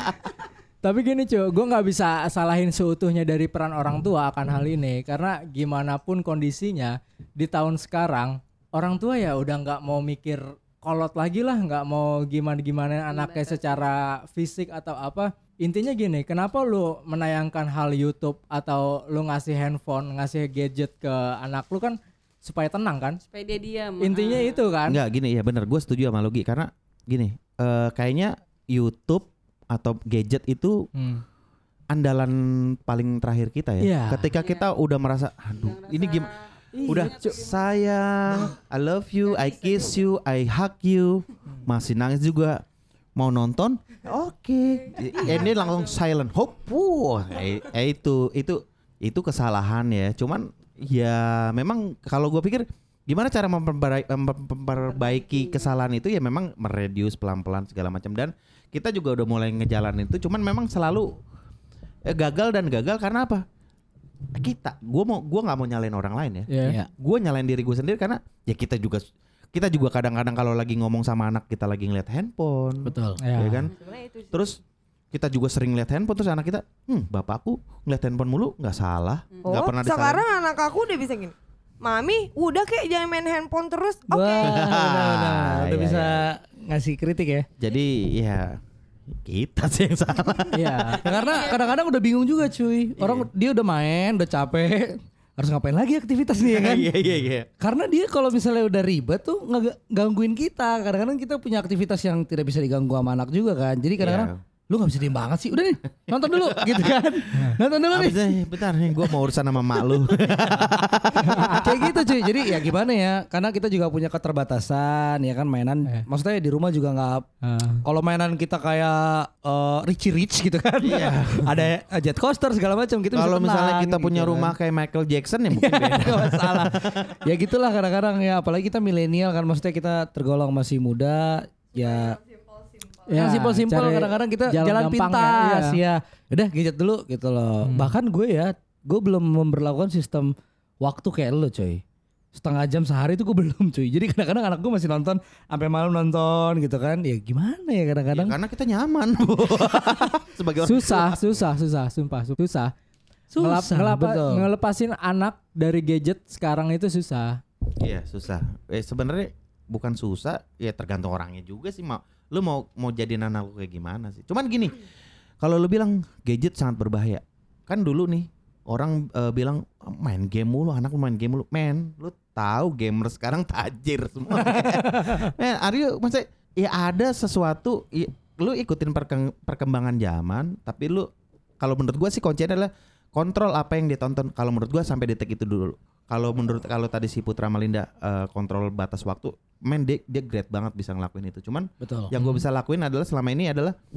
Tapi gini cuy, gue nggak bisa salahin seutuhnya dari peran orang tua akan hal ini karena gimana pun kondisinya di tahun sekarang orang tua ya udah nggak mau mikir kolot lagi lah nggak mau gimana gimana anaknya secara fisik atau apa intinya gini kenapa lu menayangkan hal YouTube atau lu ngasih handphone ngasih gadget ke anak lu kan supaya tenang kan supaya dia diam intinya Ah. itu kan Iya. Enggak gini ya bener gue setuju sama Logi karena gini eh, kayaknya YouTube atau gadget itu Hmm. andalan paling terakhir kita ya. Iya. Ketika Iya. kita udah merasa aduh Yang ini rasa- gimana udah sayang I love you I kiss you I hug you masih nangis juga mau nonton oke ini langsung silent hop wuh. eh, eh, itu itu itu kesalahan ya cuman ya memang kalau gue pikir gimana cara memperbaiki, memperbaiki kesalahan itu ya memang mereduce pelan-pelan segala macam dan kita juga udah mulai ngejalanin itu cuman memang selalu eh, gagal dan gagal karena apa kita gue mau gue nggak mau nyalain orang lain ya Iya. Iya. gue nyalain diri gue sendiri karena ya kita juga kita juga kadang-kadang kalau lagi ngomong sama anak kita lagi ngeliat handphone Betul. ya Ya. kan Sebenarnya itu sih. terus kita juga sering ngeliat handphone terus anak kita hmm bapakku ngeliat handphone mulu nggak salah nggak Oh, pernah disalahin." sekarang anak aku udah bisa gini. Mami, udah kayak jangan main handphone terus. Oke. Wah, Iya, Nah, udah bisa ngasih kritik ya. jadi ya kita sih yang salah Iya. Ya, karena kadang-kadang udah bingung juga cuy. Orang dia udah main, udah capek, harus ngapain lagi aktivitas nih ya kan? iya iya iya Karena dia kalau misalnya udah ribet tuh ngega- gangguin kita. Kadang-kadang kita punya aktivitas yang tidak bisa diganggu sama anak juga kan. Jadi kadang-kadang lu nggak bisa diem banget sih. Udah nih nonton dulu gitu kan. Nonton dulu nih. Abis itu, bentar nih gue mau urusan sama mak lu Kayak gitu cuy. Jadi ya gimana ya? Karena kita juga punya keterbatasan ya kan mainan. Eh. Maksudnya di rumah juga nggak. Ah. Kalau mainan kita kayak eh, Richie Rich gitu kan. Ada eh, jet coaster segala macam gitu. bisa Iya. kalau misalnya tenang, kita punya gitu kan. rumah kayak Michael Jackson ya mungkin beda Gak masalah. ya gitulah kadang-kadang ya apalagi kita milenial kan maksudnya kita tergolong masih muda ya yang simpel-simpel Ya, cari kadang-kadang kita jalan, gampang ya, pintas iya. ya. Udah gadget dulu gitu loh. Hmm. Bahkan gue ya, gue belum memperlakukan sistem waktu kayak lo coy. Setengah jam sehari itu gue belum cuy. Jadi kadang-kadang anak gue masih nonton sampai malam nonton gitu kan. Ya gimana Ya, ya kadang-kadang. karena kita nyaman sebagai orang susah, susah, susah, sumpah, su- susah. Susah, Ngelap- ngelapa- betul. ngelepasin anak dari gadget sekarang itu susah. Iya susah. Eh sebenarnya bukan susah, ya tergantung orangnya juga sih. Mau lu mau mau jadi anak lu kayak gimana sih? Cuman gini, kalau lu bilang gadget sangat berbahaya, kan dulu nih orang eh, bilang "Ah, main game mulu, anak lu main game mulu. Men, lu tahu gamer sekarang tajir semua. Men, are you maksudnya ya ada sesuatu i- lu ikutin perkeng- perkembangan zaman, tapi lu kalau menurut gua sih kuncinya adalah kontrol apa yang ditonton. Kalau menurut gua sampai detik itu dulu kalau menurut kalau tadi si Putra Melinda eh, kontrol batas waktu, men dia, dia great banget bisa ngelakuin itu. Cuman Betul. yang gue bisa lakuin adalah selama ini adalah